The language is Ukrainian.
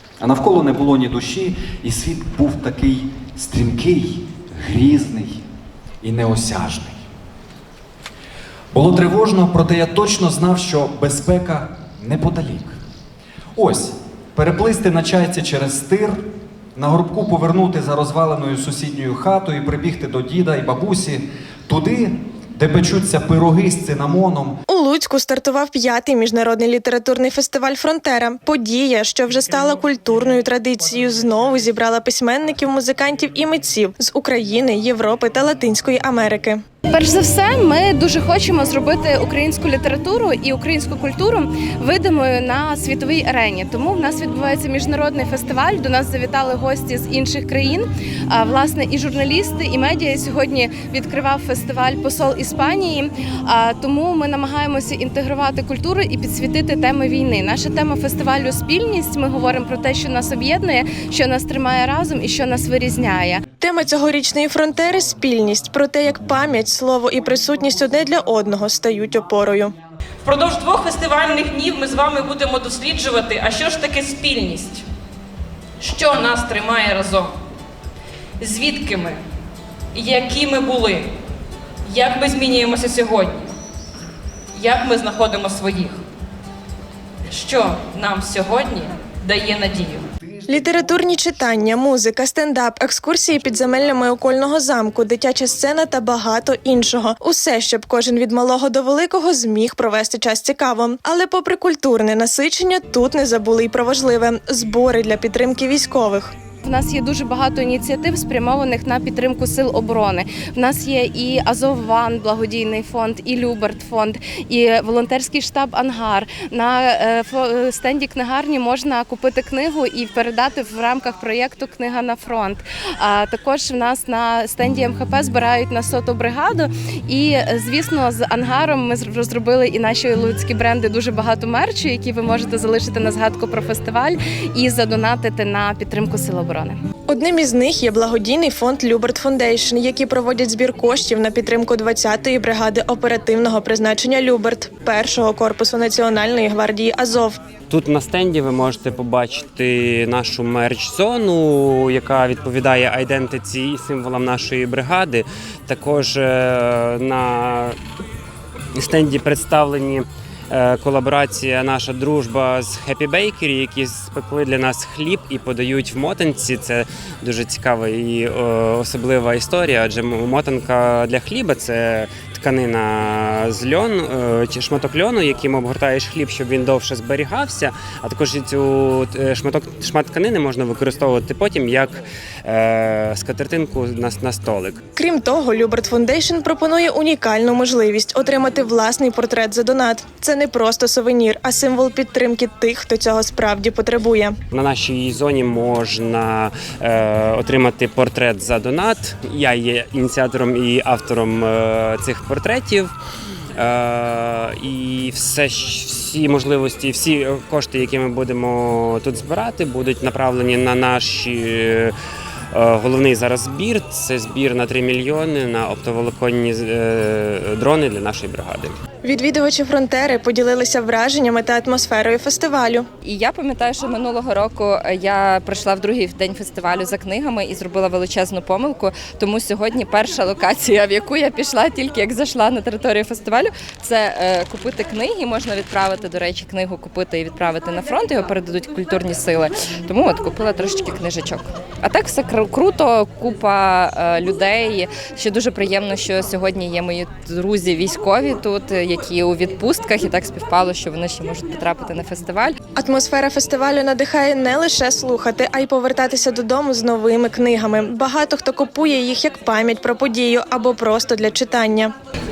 А навколо не було ні душі, і світ був такий стрімкий, грізний і неосяжний. Було тривожно, проте я точно знав, що безпека неподалік. Ось, переплисти на чайці через стир, на горбку повернути за розваленою сусідньою хатою прибігти до діда і бабусі, туди, де печуться пироги з цинамоном, У Луцьку стартував п'ятий міжнародний літературний фестиваль Фронтера. Подія, що вже стала культурною традицією, знову зібрала письменників, музикантів і митців з України, Європи та Латинської Америки. Перш за все, ми дуже хочемо зробити українську літературу і українську культуру видимою на світовій арені. Тому в нас відбувається міжнародний фестиваль. До нас завітали гості з інших країн. А власне і журналісти, і медіа сьогодні відкривав фестиваль посол Іспанії. А тому ми намагаємося інтегрувати культуру і підсвітити теми війни. Наша тема фестивалю спільність. Ми говоримо про те, що нас об'єднує, що нас тримає разом і що нас вирізняє. Тема цьогорічної фронтери спільність про те, як пам'ять, слово і присутність одне для одного стають опорою. Впродовж двох фестивальних днів ми з вами будемо досліджувати, а що ж таке спільність? Що нас тримає разом? Звідки ми? Які ми були? Як ми змінюємося сьогодні? Як ми знаходимо своїх? Що нам сьогодні дає надію? Літературні читання, музика, стендап, екскурсії під підземеллями окольного замку, дитяча сцена та багато іншого. Усе, щоб кожен від малого до великого зміг провести час цікаво. Але, попри культурне насичення, тут не забули й про важливе збори для підтримки військових. В нас є дуже багато ініціатив, спрямованих на підтримку сил оборони. В нас є і Азовван, благодійний фонд, і Люберт фонд, і волонтерський штаб Ангар. На е, стенді книгарні можна купити книгу і передати в рамках проєкту Книга на фронт. А також в нас на стенді МХП збирають на соту бригаду. І е, звісно, з ангаром ми розробили і наші луцькі бренди дуже багато мерчу, які ви можете залишити на згадку про фестиваль і задонатити на підтримку сил оборони. Одним із них є благодійний фонд Люберт Фондейшн, які проводять збір коштів на підтримку 20-ї бригади оперативного призначення Люберт, першого корпусу Національної гвардії Азов. Тут на стенді ви можете побачити нашу мерч-зону, яка відповідає айдентиці і символам нашої бригади. Також е, на стенді представлені колаборація, наша дружба з Happy Bakery, які спекли для нас хліб і подають в мотанці. Це дуже цікава і е, особлива історія, адже мотанка для хліба це тканина з льон, е, чи шматок льону, яким обгортаєш хліб, щоб він довше зберігався. А також цю е, шматок шмат тканини можна використовувати потім як е, скатертинку на, на столик. Крім того, Люберт Фондейшн пропонує унікальну можливість отримати власний портрет за донат. Це не просто сувенір, а символ підтримки тих, хто цього справді потребує. На нашій зоні можна е, отримати портрет за донат. Я є ініціатором і автором е, цих портретів. Е, і все, всі можливості, всі кошти, які ми будемо тут збирати, будуть направлені на наші. Е, Головний зараз збір це збір на 3 мільйони на оптоволоконні е, дрони для нашої бригади. Відвідувачі фронтери поділилися враженнями та атмосферою фестивалю. І я пам'ятаю, що минулого року я прийшла в другий день фестивалю за книгами і зробила величезну помилку. Тому сьогодні перша локація, в яку я пішла тільки як зайшла на територію фестивалю, це е, купити книги. Можна відправити, до речі, книгу купити і відправити на фронт. Його передадуть культурні сили. Тому от купила трошечки книжечок. А так все кру- круто, купа е, людей. Ще дуже приємно, що сьогодні є мої друзі військові тут, які у відпустках, і так співпало, що вони ще можуть потрапити на фестиваль. Атмосфера фестивалю надихає не лише слухати, а й повертатися додому з новими книгами. Багато хто купує їх як пам'ять про подію або просто для читання.